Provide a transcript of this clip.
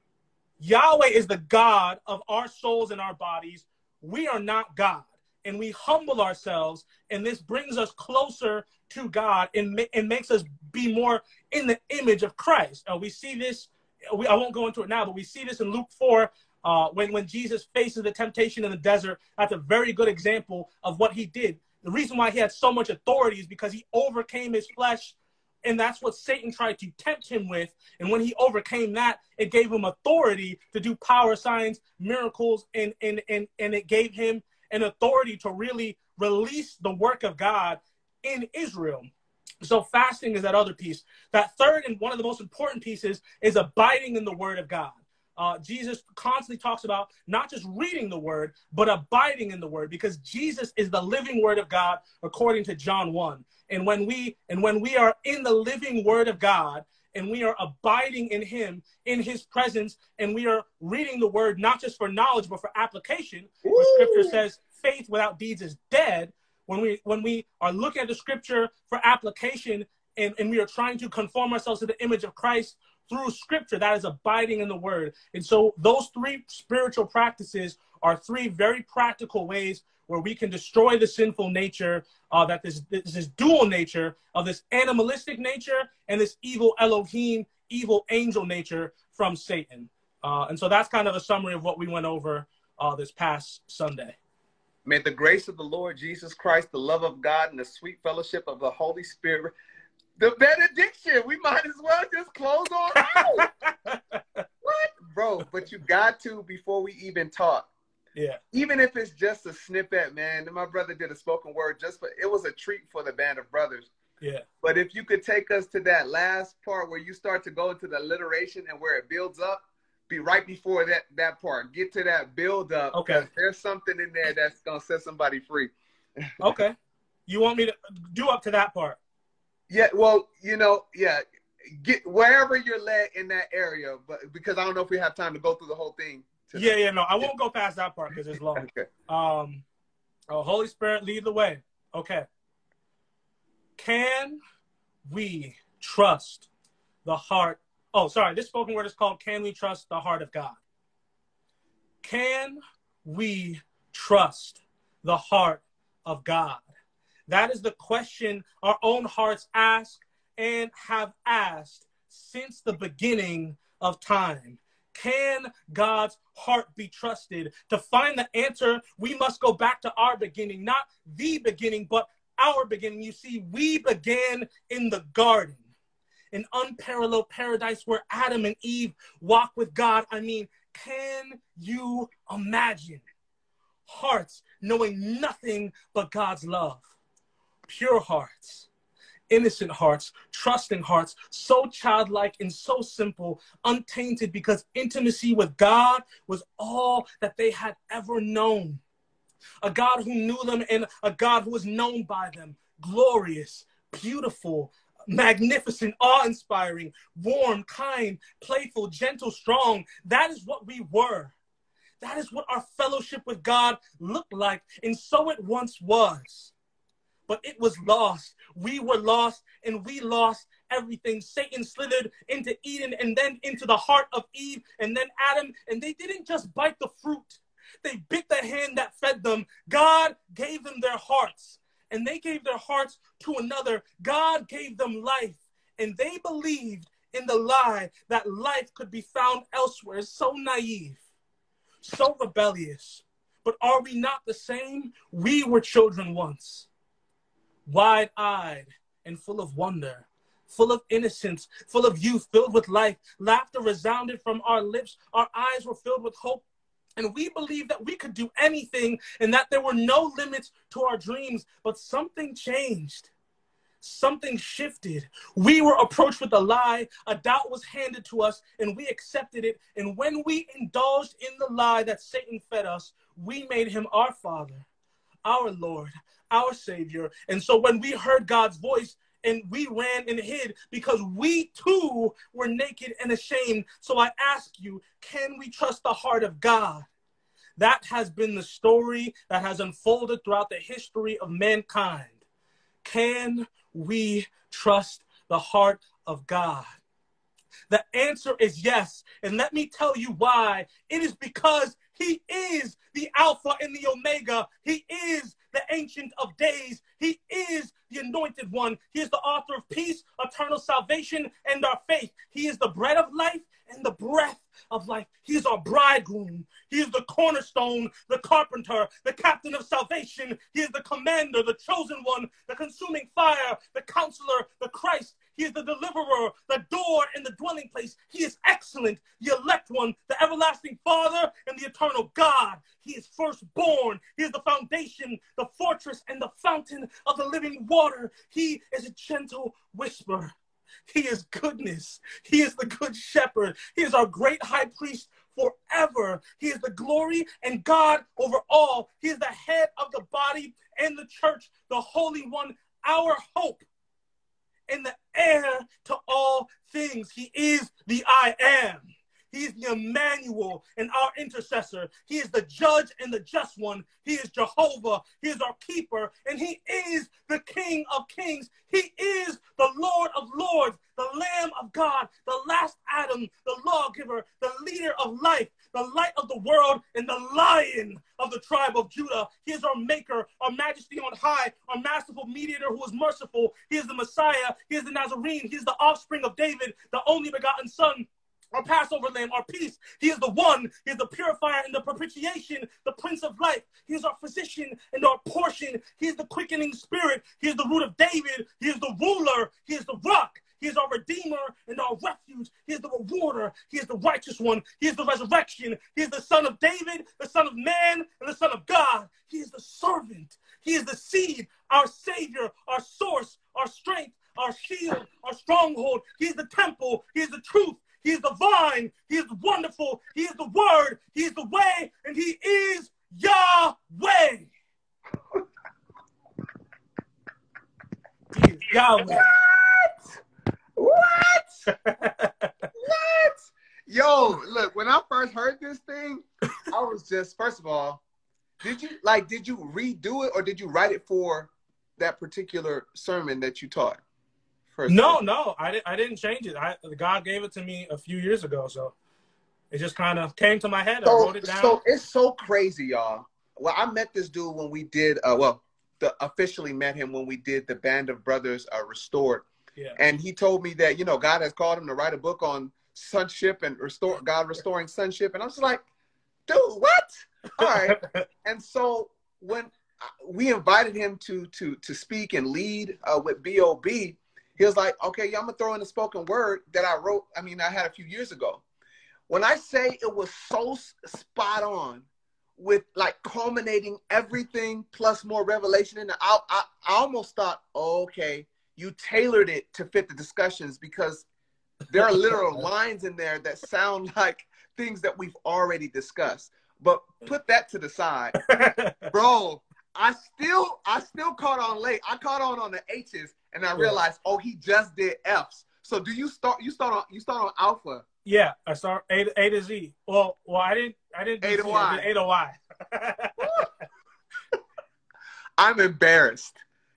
Yahweh is the God of our souls and our bodies. We are not God and we humble ourselves, and this brings us closer to God and, and makes us be more in the image of Christ. Uh, we see this, we, I won't go into it now, but we see this in Luke 4 uh, when, when Jesus faces the temptation in the desert. That's a very good example of what he did. The reason why he had so much authority is because he overcame his flesh and that's what Satan tried to tempt him with. And when he overcame that, it gave him authority to do power signs, miracles, and and and, and it gave him and authority to really release the work of God in Israel. So fasting is that other piece. That third and one of the most important pieces is abiding in the word of God. Uh, Jesus constantly talks about not just reading the word, but abiding in the word, because Jesus is the living word of God, according to John 1. And when we and when we are in the living word of God, and we are abiding in him in his presence and we are reading the word not just for knowledge but for application. Where scripture says faith without deeds is dead. When we when we are looking at the scripture for application and, and we are trying to conform ourselves to the image of christ through scripture that is abiding in the word. And so those three spiritual practices are three very practical ways where we can destroy the sinful nature uh, that this, this, this dual nature of this animalistic nature and this evil Elohim, evil angel nature from Satan. Uh, and so that's kind of a summary of what we went over uh, this past Sunday. May the grace of the Lord Jesus Christ, the love of God, and the sweet fellowship of the Holy Spirit, the benediction. We might as well just close on out. what, bro? But you got to before we even talk yeah. Even if it's just a snippet, man. My brother did a spoken word just for it was a treat for the band of brothers. Yeah. But if you could take us to that last part where you start to go into the alliteration and where it builds up, be right before that that part. Get to that build up. Okay. There's something in there that's gonna set somebody free. okay. You want me to do up to that part? Yeah. Well, you know, yeah. Get wherever you're led in that area, but because I don't know if we have time to go through the whole thing. Yeah, yeah, no, I won't go past that part because it's long. okay. Um, oh, Holy Spirit, lead the way. Okay. Can we trust the heart? Oh, sorry. This spoken word is called "Can we trust the heart of God?" Can we trust the heart of God? That is the question our own hearts ask and have asked since the beginning of time. Can God's heart be trusted? To find the answer, we must go back to our beginning, not the beginning, but our beginning. You see, we began in the garden, an unparalleled paradise where Adam and Eve walk with God. I mean, can you imagine hearts knowing nothing but God's love? Pure hearts innocent hearts, trusting hearts, so childlike and so simple, untainted because intimacy with God was all that they had ever known. A God who knew them and a God who was known by them, glorious, beautiful, magnificent, awe inspiring, warm, kind, playful, gentle, strong. That is what we were. That is what our fellowship with God looked like, and so it once was but it was lost. We were lost and we lost everything. Satan slithered into Eden and then into the heart of Eve and then Adam, and they didn't just bite the fruit, they bit the hand that fed them. God gave them their hearts, and they gave their hearts to another. God gave them life, and they believed in the lie that life could be found elsewhere. So naive, so rebellious. But are we not the same? We were children once, wide eyed and full of wonder, full of innocence, full of youth, filled with life. Laughter resounded from our lips. Our eyes were filled with hope. And we believed that we could do anything and that there were no limits to our dreams. But something changed something shifted. We were approached with a lie, a doubt was handed to us, and we accepted it. And when we indulged in the lie that Satan fed us, we made him our Father, our Lord, our Savior. And so when we heard God's voice, and we ran and hid because we too were naked and ashamed. So I ask you, can we trust the heart of God? That has been the story that has unfolded throughout the history of mankind. Can we trust the heart of God? The answer is yes. And let me tell you why. It is because he is the Alpha and the Omega. He is the Ancient of Days. He is the Anointed One. He is the author of peace, eternal salvation, and our faith. He is the bread of life and the breath of life. He is our bridegroom. He is the cornerstone, the carpenter, the captain of salvation. He is the commander, the chosen one, the consuming fire, the counselor, the Christ. He is the deliverer, the door, and the dwelling place. He is excellent, the elect one, the everlasting Father, and the eternal God. He is firstborn. He is the foundation, the fortress, and the fountain of the living water. He is a gentle whisper. He is goodness. He is the good shepherd. He is our great high priest forever. He is the glory and God over all. He is the head of the body and the church, the Holy One, our hope and the heir to all things. He is the I am. He is the Emmanuel and our intercessor. He is the judge and the just one. He is Jehovah. He is our keeper. And he is the King of kings. He is the Lord of lords, the Lamb of God, the last Adam, the lawgiver, the leader of life, the light of the world, and the lion of the tribe of Judah. He is our maker, our majesty on high, our masterful mediator who is merciful. He is the Messiah. He is the Nazarene. He is the offspring of David, the only begotten son our Passover lamb, our peace. He is the one. He is the purifier and the propitiation, the Prince of life. He is our physician and our portion. He is the quickening spirit. He is the root of David. He is the ruler. He is the rock. He is our redeemer and our refuge. He is the rewarder. He is the righteous one. He is the resurrection. He is the son of David, the son of man, and the son of God. He is the servant. He is the seed, our savior, our source, our strength, our shield, our stronghold. He is the temple. He is the truth. He is the vine. He is wonderful. He is the word. He is the way. And he is Yahweh. he is Yahweh. What? what? Yo, look, when I first heard this thing, I was just, first of all, did you like did you redo it or did you write it for that particular sermon that you taught? First no, no, I didn't. I didn't change it. I, God gave it to me a few years ago, so it just kind of came to my head. So, I wrote it down. So it's so crazy, y'all. Well, I met this dude when we did. Uh, well, the, officially met him when we did the Band of Brothers uh, Restored. Yeah. And he told me that you know God has called him to write a book on sonship and restore God restoring sonship, and I was like, dude, what? All right. and so when we invited him to to to speak and lead uh, with Bob he was like, okay, yeah, I'm gonna throw in a spoken word that I wrote. I mean, I had a few years ago. When I say it was so spot on, with like culminating everything plus more revelation in I, I, I almost thought, okay, you tailored it to fit the discussions because there are literal lines in there that sound like things that we've already discussed. But put that to the side, bro. I still, I still caught on late. I caught on on the H's and I realized, oh, he just did F's. So do you start? You start on you start on alpha. Yeah, I start A to, A to Z. Well, well, I didn't I didn't A to Z, Y. A to Y. I'm embarrassed.